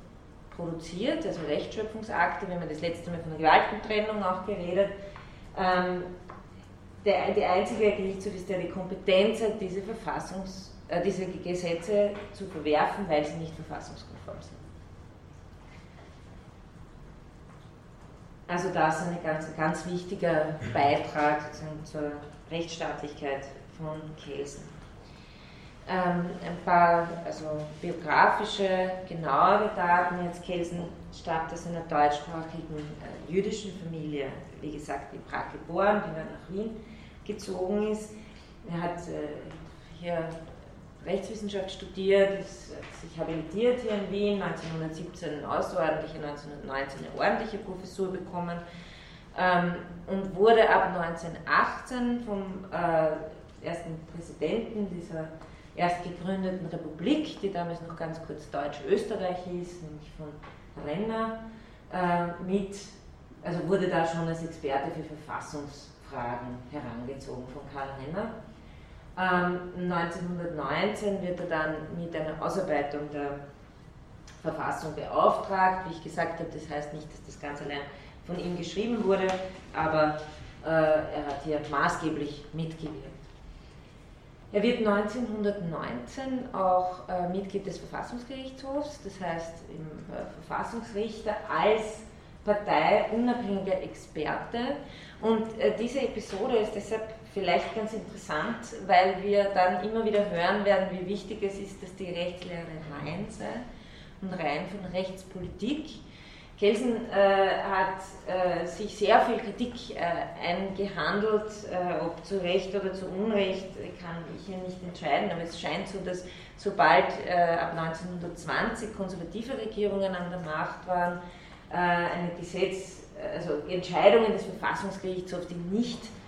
produziert, also Rechtschöpfungsakte, wenn man das letzte Mal von der Gewaltentrennung auch geredet, ähm, der, der einzige Gerichtshof ist, der die Kompetenz hat, diese, Verfassungs, äh, diese Gesetze zu verwerfen, weil sie nicht verfassungskonform sind. Also das ist ein ganz, ganz wichtiger Beitrag zur Rechtsstaatlichkeit von Kelsen. Ähm, ein paar also biografische, genauere Daten. Jetzt Kelsen stammt aus einer deutschsprachigen äh, jüdischen Familie, wie gesagt in Prag geboren, bin dann nach Wien gezogen ist. Er hat äh, hier Rechtswissenschaft studiert, ist sich habilitiert hier in Wien, 1917 eine außerordentliche, 1919 eine ordentliche Professur bekommen ähm, und wurde ab 1918 vom äh, ersten Präsidenten dieser erst gegründeten Republik, die damals noch ganz kurz Deutsch-Österreich hieß, nämlich von Renner, äh, mit, also wurde da schon als Experte für Verfassungs- Fragen herangezogen von Karl Renner. Ähm, 1919 wird er dann mit einer Ausarbeitung der Verfassung beauftragt. Wie ich gesagt habe, das heißt nicht, dass das ganz allein von ihm geschrieben wurde, aber äh, er hat hier maßgeblich mitgewirkt. Er wird 1919 auch äh, Mitglied des Verfassungsgerichtshofs, das heißt im äh, Verfassungsrichter als parteiunabhängiger Experte und äh, diese Episode ist deshalb vielleicht ganz interessant, weil wir dann immer wieder hören werden, wie wichtig es ist, dass die Rechtslehre rein sei und rein von Rechtspolitik. Kelsen äh, hat äh, sich sehr viel Kritik äh, eingehandelt, äh, ob zu Recht oder zu Unrecht, kann ich hier nicht entscheiden, aber es scheint so, dass sobald äh, ab 1920 konservative Regierungen an der Macht waren, ein Gesetz also Entscheidungen des Verfassungsgerichtshofs, die nicht